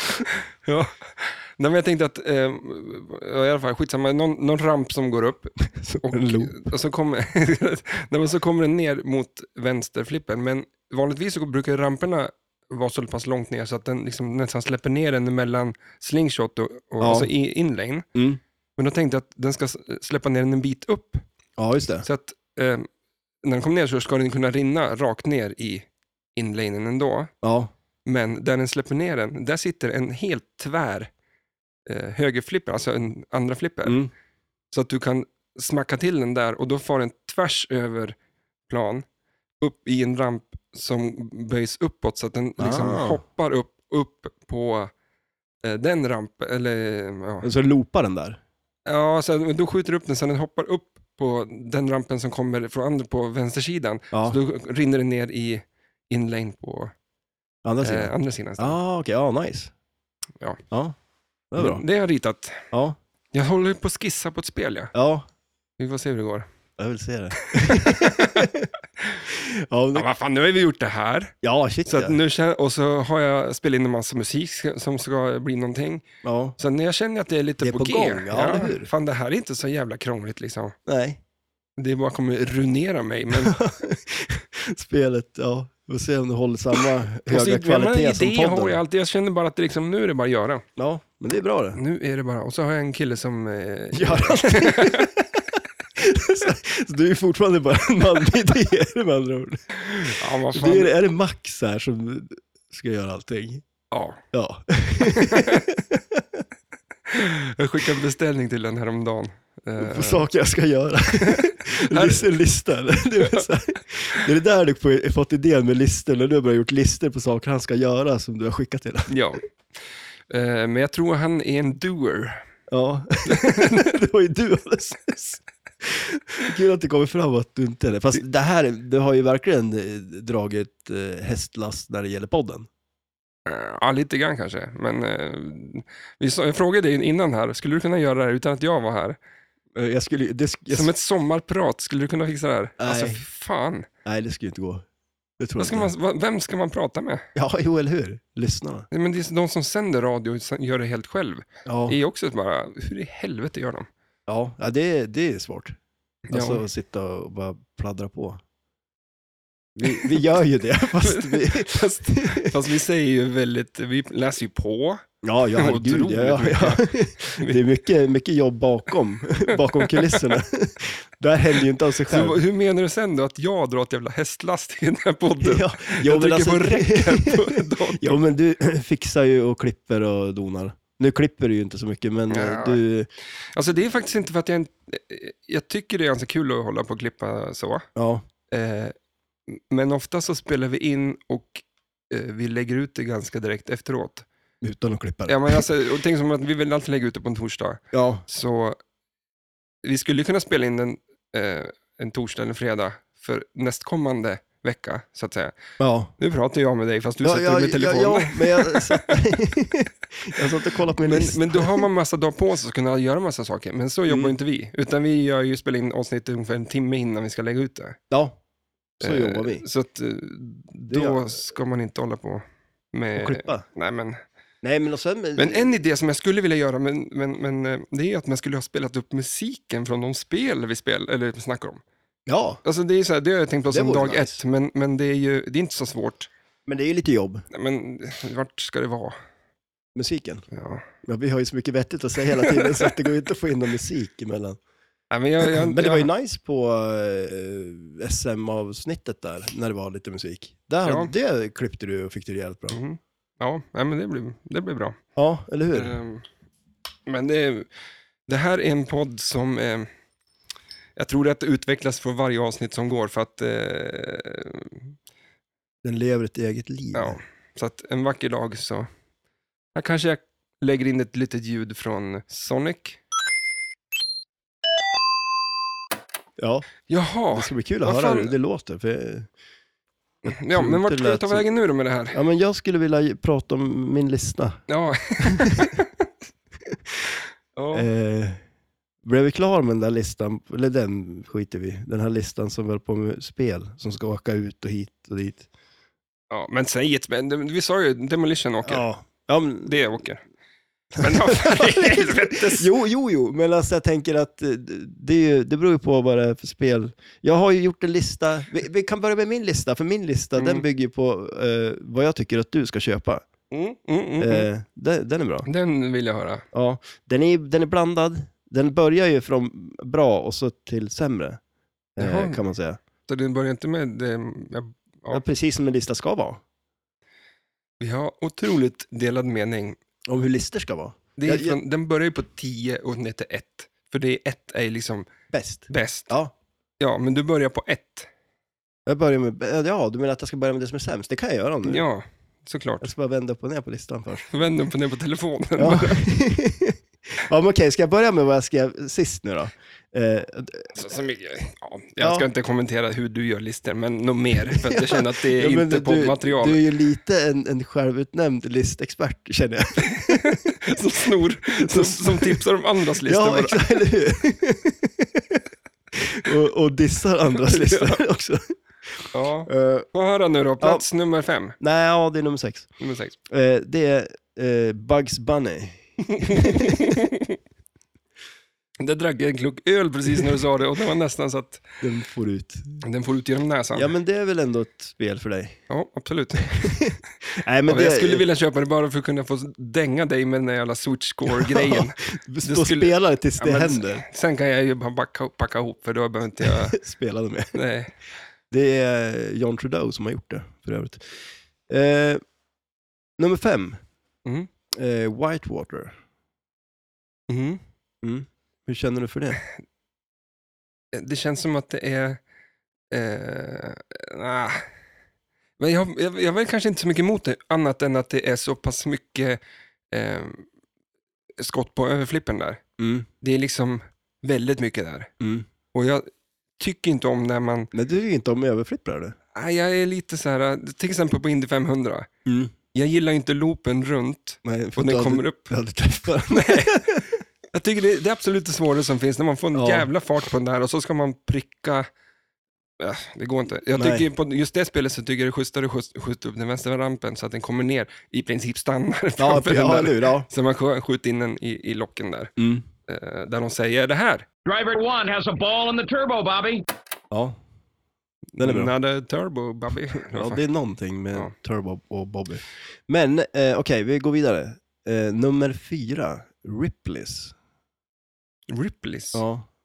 ja. Nej, men jag tänkte att, ehm, ja, i alla fall skitsamma, någon, någon ramp som går upp och, eh, en loop. och så, kommer, nej, men så kommer den ner mot vänsterflippen. Men vanligtvis så brukar ramperna vara så pass långt ner så att den liksom nästan släpper ner den mellan slingshot och, och Ja. alltså i- inlane. Mm. Men då tänkte jag att den ska s- släppa ner den en bit upp Ja, just det. Så att eh, när den kommer ner så ska den kunna rinna rakt ner i inlanen ändå. Ja, Men där den släpper ner den, där sitter en helt tvär eh, högerflipper, alltså en andra flipper. mm. Så att du kan smacka till den där och då far den tvärs över plan, upp i en ramp som böjs uppåt så att den liksom Ah. hoppar upp, upp på eh, den rampen, eller ja. så loopar den där. ja så då skjuter du upp den så den hoppar upp på den rampen som kommer från andra på vänstersidan. Ja, Så då rinner det ner i inlane på andra sidan. eh, andra sidan. Ja, ah, okej. Ja, nice. Ja. Mm. Ja, det är bra. det har jag ritat. Ja, Jag håller ju på att skissa på ett spel. Ja. ja, Vi får se hur det går. jag vill se det. ja, Ja, men- vad fan, nu har vi gjort det här. ja, shit Så att ja. nu, kän- och så har jag spelat in en massa musik ska- som ska bli någonting. ja. Så när jag känner att det är lite Det är på G. gång, ja, eller hur? Fan, det här är inte så jävla krångligt liksom. Nej. Det bara kommer ruinera mig. Men Spelet, ja. Vi får se om det håller samma Och så- höga jag menar, kvalitet som idé har jag podden. alltid. Jag känner bara att det liksom, nu är det bara att göra. Ja, men det är bra det. Nu är det bara, och så har jag en kille som... Eh, Gör allting. Så- så du är fortfarande bara en man med idéer med andra ord. ja, vad fan. Det är, är det Max här som ska göra allting? Ja. Ja. Jag skickade en beställning till den häromdagen. Eh, på saker jag ska göra. List, lista. eller? Det är, så här, det är det där du får- fått idén med listor, när du har börjat gjort listor på saker han ska göra som du har skickat till honom. Ja. Eh, Men jag tror han är en doer. Ja, det var ju du alldeles nyss. Kul att det kommer fram att du inte är det. Fast det här, du har ju verkligen eh, dragit eh, hästlast när det gäller podden. Eh, Ja, lite grann kanske. Men eh, vi sa- jag frågade dig innan här, skulle du kunna göra det här utan att jag var här? Eh, Jag skulle, ju- det, sk- jag, Som ett sommarprat, skulle du kunna fixa det här? Nej. Alltså, fy fan. Nej, det skulle ju inte gå. Det tror Vad jag ska inte. man, vad- vem ska man prata med? Ja, jo, eller hur? Lyssnarna. Nej, Men det är de som sänder radio och sen gör det helt själv. Ja, Det är också bara, hur i helvete gör de? ja. ja det, det är svårt. Alltså Ja. att sitta och bara pladdra på. Vi, vi gör ju det, fast vi... Fast, fast vi säger ju väldigt, vi läser ju på. Ja, ja, herregud. Ja, ja, ja. Det är mycket, mycket jobb bakom, bakom kulisserna. Det här händer ju inte av sig Så, själv. vad- hur menar du sen då att jag drar ett jävla hästlast i den här podden? Ja, jag men alltså- trycker på räcken på datorn. Jo, men du fixar ju och klipper och donar. Nu klipper du ju inte så mycket, men eh, Ja. du... Alltså det är faktiskt inte för att jag, jag tycker det är ganska kul att hålla på och klippa så. Ja, Eh, men ofta så spelar vi in och eh, vi lägger ut det ganska direkt efteråt. utan att klippa det. Ja, men alltså, och tänk som att vi vill alltid lägga ut det på en torsdag. Ja, Så vi skulle kunna spela in den eh, en torsdag eller en fredag för nästkommande vecka, så att säga. ja. Nu pratar jag med dig fast du ja, sitter ja, med telefonen. Ja, ja, men jag satt, jag satt och kollade på min Men, lista. men då har man massa dagar på sig att kunna göra massa saker, men så jobbar Mm. inte vi. Utan vi gör ju spelar in avsnittet ungefär en timme innan vi ska lägga ut det. Ja, så Eh, jobbar vi. Så att eh, då gör- ska man inte hålla på med... Och klippa. Nej, men Nej, men och sen... Men en idé som jag skulle vilja göra, men, men, men eh, det är att man skulle ha spelat upp musiken från de spel vi spel, eller snackar om. Ja, Alltså det är så här, det har jag tänkt på Det som vore dag ett, nice. men, men det är ju det är inte så svårt. men det är ju lite jobb, Nej, Men vart ska det vara? musiken. Ja. Ja, vi har ju så mycket vettigt att säga hela tiden så att det går ju inte att få in någon musik emellan. Nej, men jag, jag, Men det var ju jag, nice på eh, SM-avsnittet där, när det var lite musik. Där, Ja. Det klippte du och fick det rejält bra. Mhm. Ja, nej, men det blir, det blir bra. Ja, eller hur? Ehm, Men det, det här är en podd som eh, jag tror att det utvecklas för varje avsnitt som går. För att, eh, Den lever ett eget liv. ja, så att en vacker dag så här kanske jag lägger in ett litet ljud från Sonic. Ja, Jaha, det ska bli kul att Vad höra fan? hur det låter. För, jag- ja, men vart ska jag ta vägen nu då med det här? ja, men jag skulle vilja ju- prata om min lista. Ja. ja. Eh, blev vi klar med den där listan, eller den skiter vi i. den här listan som höll på med spel, som ska åka ut och hit och dit. ja, men säg ett, men vi sa ju Demolition åker. Ja, ja men Det åker. Men ja, för i helvete. Jo, jo, jo, men alltså jag tänker att eh, det, är ju, det beror ju på vad det är för spel. Jag har ju gjort en lista, vi, vi kan börja med min lista, för min lista Mm. den bygger ju på eh, vad jag tycker att du ska köpa. Mm, mm, mm, mm. Eh, den, den är bra. Den vill jag höra. Ja, den, är, den är blandad, den börjar ju från bra och så till sämre, eh, Jaha. kan man säga. Så den börjar inte med det. jag- Ja. Ja, precis som en lista ska vara, Vi har otroligt delad mening. om hur listor ska vara. Det är Jag- jag- från, Den börjar ju på 10 och ner till 1. För det är 1 är ju liksom Bäst. bäst. Ja, Ja, men du börjar på 1. jag börjar med, eh, ja, du menar att jag ska börja med det som är sämst? Det kan jag göra nu. Ja, såklart. Jag ska bara vända upp och ner på listan först. Vänd upp och ner på telefonen. Ja. ja, men okej, ska jag börja med vad jag skrev sist nu då? Eh, Så, så mycket. Ja, jag Ja. ska inte kommentera hur du gör listor, men något mer. För att jag känner att det är ja, men inte du- du, poddmaterial. Du är ju lite en, en självutnämnd listexpert, känner jag. Som snor, som, som tipsar om andras listor. ja, bara. exakt, eller hur? och, och dissar andras listor också. ja. Eh, Få höra nu då, plats nummer fem. nej, ja, det är nummer sex. Nummer sex. Eh, det är eh, Bugs Bunny. Där drack jag en klunk öl precis när du sa det och det var nästan så att Den får ut. den får ut genom näsan. Ja, men det är väl ändå ett spel för dig? Ja, absolut. Nej, men Men det, jag skulle vilja köpa det bara för att kunna få dänga dig med den där jävla switchcore-grejen. stå det och skulle- spela det tills Ja, det men händer. Sen kan jag ju bara backa, packa ihop för då behöver inte jag... Spela det med. Nej. Det är eh, John Trudeau som har gjort det, för övrigt. Eh, nummer fem, Mm. eh, Whitewater. Mhm. Hur känner du för det? Eh, Det känns som att det är... Eh, nah. Men jag, jag, jag var kanske inte så mycket emot det, annat än att det är så pass mycket eh, skott på överflippen där. Mm, Det är liksom väldigt mycket där. Och jag tycker inte om när man... Men du är ju inte om överflipprar du. Ah, Jag är lite så här, eh, till exempel på Indy 500. Mm. Jag gillar inte loopen runt Nej, för och den du kommer hade, upp. Du hade träffat Jag tycker det, det är absolut det svåraste som finns, när man får en Ja. jävla fart på den där och så ska man pricka. Äh, det går inte. Jag Nej. tycker på just det spelet så tycker jag det är schysstare att skjuts- skjuta upp den vänstra rampen så att den kommer ner, i princip stannar Ja, framför ja, den eller där. hur? Ja. Så man skj- skjuter in den i, i locken där, Mm. eh, där de säger det här. Driver one has a ball in the turbo, Bobby. ja. Den är bra. Another turbo, Bobby. Ja, det är någonting med Ja. Turbo och Bobby. Men eh, okej, vi går vidare. Eh, nummer fyra, Ripley's. Ripley's. Ja,